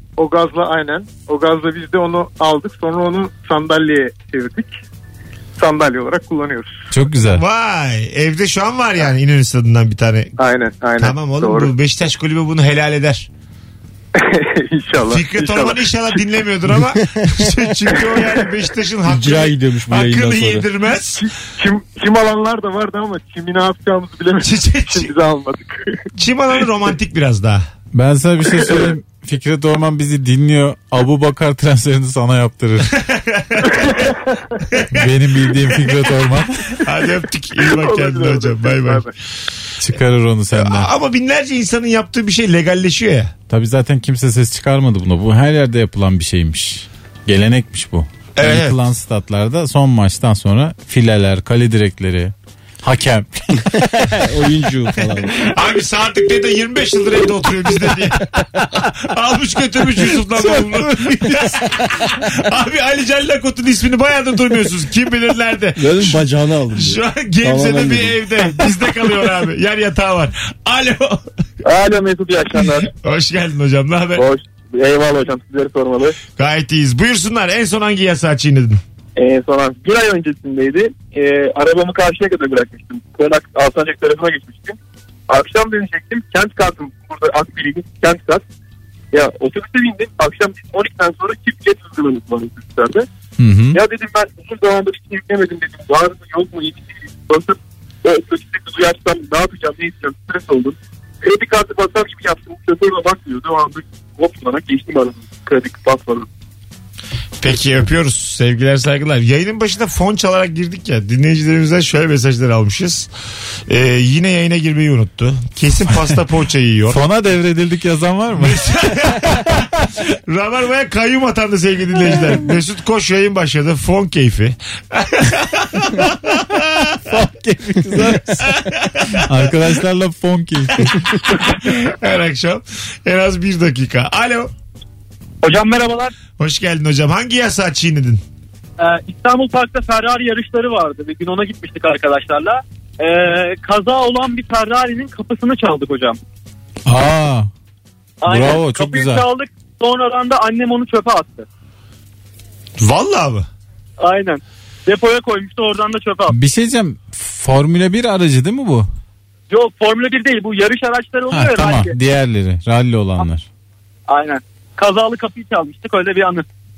O gazla aynen. O gazla biz de onu aldık. Sonra onu sandalyeye çevirdik. Sandalye olarak kullanıyoruz. Çok güzel. Vay evde şu an var yani İnönü Stadı'ndan bir tane. Aynen aynen. Tamam oğlum Doğru. bu Beşiktaş kulübü bunu helal eder. inşallah. Fikret Orman inşallah dinlemiyordur ama çünkü o yani Beşiktaş'ın İcra hakkını, gidiyormuş bu yayından hakkını sonra. yedirmez. Kim, kim alanlar da vardı ama kimi ne yapacağımızı bilemedik. Çi- Bizi almadık. Çim alanı romantik biraz daha. Ben sana bir şey söyleyeyim. Fikret Orman bizi dinliyor. Abu Bakar transferini sana yaptırır. Benim bildiğim Fikret Orman Hadi öptük. İyi bak kendine Olabilir, hocam. Bay olabilir. bay. çıkarır onu senden. Ama binlerce insanın yaptığı bir şey legalleşiyor ya. Tabii zaten kimse ses çıkarmadı buna. Bu her yerde yapılan bir şeymiş. Gelenekmiş bu. Evet. Yapılan statlarda son maçtan sonra fileler, kale direkleri, hakem. Oyuncu falan. Abi Sadık Bey de 25 yıldır evde oturuyor bizde diye. Almış götürmüş Yusuf'la babamı. Abi Ali Cellakot'un ismini bayağıdır duymuyorsunuz. Kim bilir nerede. Böyle bacağını aldım. diyor. Şu an Gebze'de Tamamen bir dedim. evde. Bizde kalıyor abi. Yer yatağı var. Alo. Alo Mesut iyi akşamlar. Hoş geldin hocam. Ne haber? Hoş. Eyvallah hocam sizleri sormalı. Gayet iyiyiz. Buyursunlar. En son hangi yasağı çiğnedin? Ee, sonra bir ay öncesindeydi. Ee, arabamı karşıya kadar bırakmıştım. Konak Alsancak tarafına geçmiştim. Akşam dönecektim. Kent kartım. Burada Akbil'in kent kart. Ya otobüse bindim. Akşam 12'den sonra çiftçiye hızlanırız bana otobüslerde. Hı hı. Ya dedim ben uzun zamandır hiç yüklemedim dedim. Var mı yok mu hiç değil. Basıp o otobüste kızı yaşsam ne yapacağım ne isteyeceğim stres oldum. Kredi kartı basar gibi yaptım. Şoför de bakmıyordu. O anda hop kullanarak geçtim arabayı. Kredi basmadım. Peki öpüyoruz. Sevgiler saygılar. Yayının başında fon çalarak girdik ya. Dinleyicilerimizden şöyle mesajlar almışız. Ee, yine yayına girmeyi unuttu. Kesin pasta poğaça yiyor. Fona devredildik yazan var mı? Rabarba'ya kayyum atandı sevgili dinleyiciler. Mesut Koş yayın başladı. Fon keyfi. Arkadaşlarla fon keyfi. Her akşam en az bir dakika. Alo. Hocam merhabalar. Hoş geldin hocam. Hangi yasağı çiğnedin? Ee, İstanbul Park'ta Ferrari yarışları vardı. Bir gün ona gitmiştik arkadaşlarla. Ee, kaza olan bir Ferrari'nin kapısını çaldık hocam. Aa, Bravo, çok Kapıyı güzel. çaldık. Sonradan da annem onu çöpe attı. Vallahi mı? Aynen. Depoya koymuştu oradan da çöpe attı. bir şey diyeceğim. Formula 1 aracı değil mi bu? Yok Formula 1 değil bu yarış araçları oluyor Ha, ya tamam. rally. Diğerleri. Ralli olanlar. Aynen. Kazalı kapıyı çalmıştık öyle bir anı.